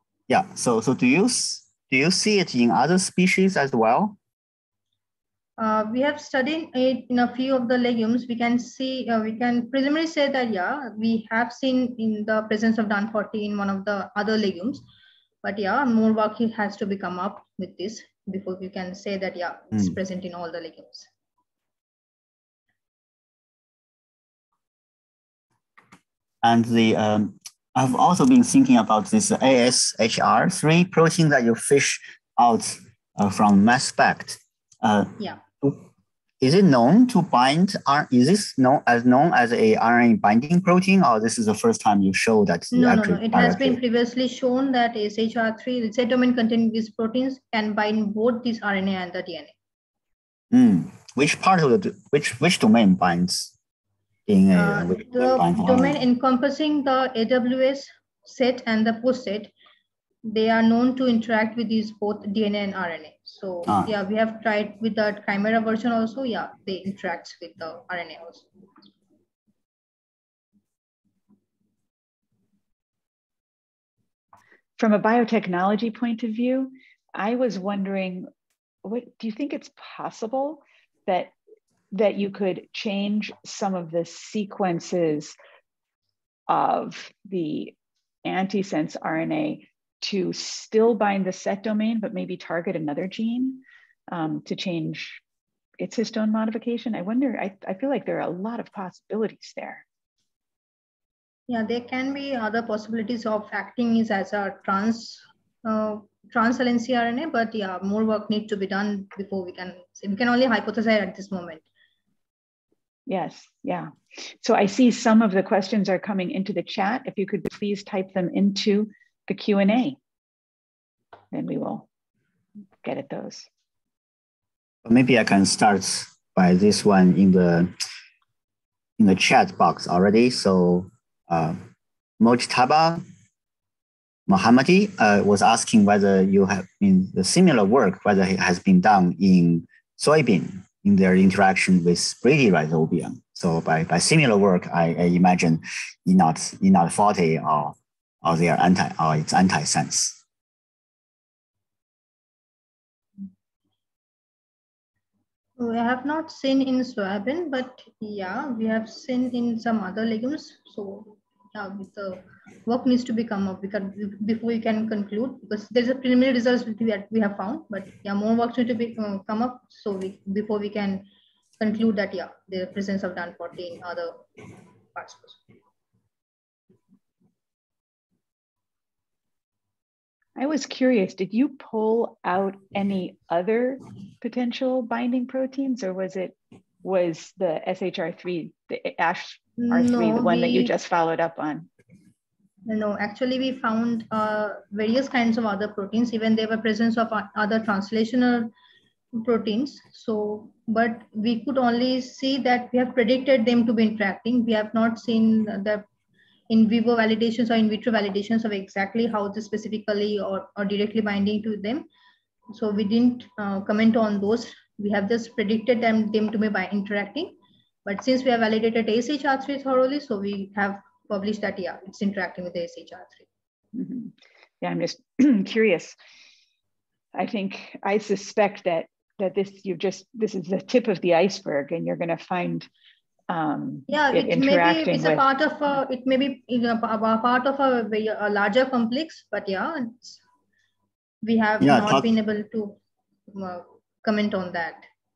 Yeah, so, so do you, do you see it in other species as well? Uh, we have studied it in a few of the legumes. We can see, uh, we can preliminarily say that, yeah, we have seen in the presence of DONE40 in one of the other legumes. But yeah, more work has to be come up with this before we can say that, yeah, it's mm. present in all the legumes. And the um, I've also been thinking about this ASHR3 protein that you fish out uh, from mass spec. Uh, yeah is it known to bind? Is this known as known as a RNA binding protein, or this is the first time you show that? No, no, no. It has been previously shown that ASHR3, the domain containing these proteins, can bind both this RNA and the DNA. Mm. Which part of the which which domain binds? In a, uh, the domain encompassing the AWS set and the post set they are known to interact with these both DNA and RNA. So ah. yeah, we have tried with the chimera version also. Yeah, they interact with the RNA also. From a biotechnology point of view, I was wondering, what do you think it's possible that that you could change some of the sequences of the antisense RNA to still bind the set domain, but maybe target another gene um, to change its histone modification. I wonder, I, I feel like there are a lot of possibilities there. Yeah, there can be other possibilities of acting is as a trans uh, trans LNC RNA, but yeah, more work needs to be done before we can we can only hypothesize at this moment. Yes, yeah. So I see some of the questions are coming into the chat. If you could please type them into the Q&A, then we will get at those. Maybe I can start by this one in the in the chat box already. So uh, Mojtaba Mohammadi uh, was asking whether you have in the similar work, whether it has been done in soybean in their interaction with bradyrhizobium. So by, by similar work, I, I imagine not in not 40 or, or their anti or its antisense. We have not seen in soybean, but yeah, we have seen in some other legumes. So yeah, the work needs to be come up because before we can conclude because there's a preliminary results that we have found, but yeah, more work need to be uh, come up. So we before we can conclude that yeah, the presence of DONE40 in other parts. I was curious, did you pull out any other potential binding proteins or was it was the SHR3, the ASH R3, no, the one we, that you just followed up on? No, actually we found uh, various kinds of other proteins, even there were presence of other translational proteins. So, but we could only see that we have predicted them to be interacting. We have not seen the in vivo validations or in vitro validations of exactly how this specifically or, or directly binding to them. So we didn't uh, comment on those. We have just predicted them, them to be by interacting. But since we have validated ASHR3 thoroughly, so we have published that, yeah, it's interacting with ASHR3. Mm -hmm. Yeah, I'm just curious. I think, I suspect that that this you just this is the tip of the iceberg and you're going to find um, yeah it, it may be it's with... a part of a, it may be you know, a part of a, a larger complex but yeah we have yeah, not talk... been able to uh, comment on that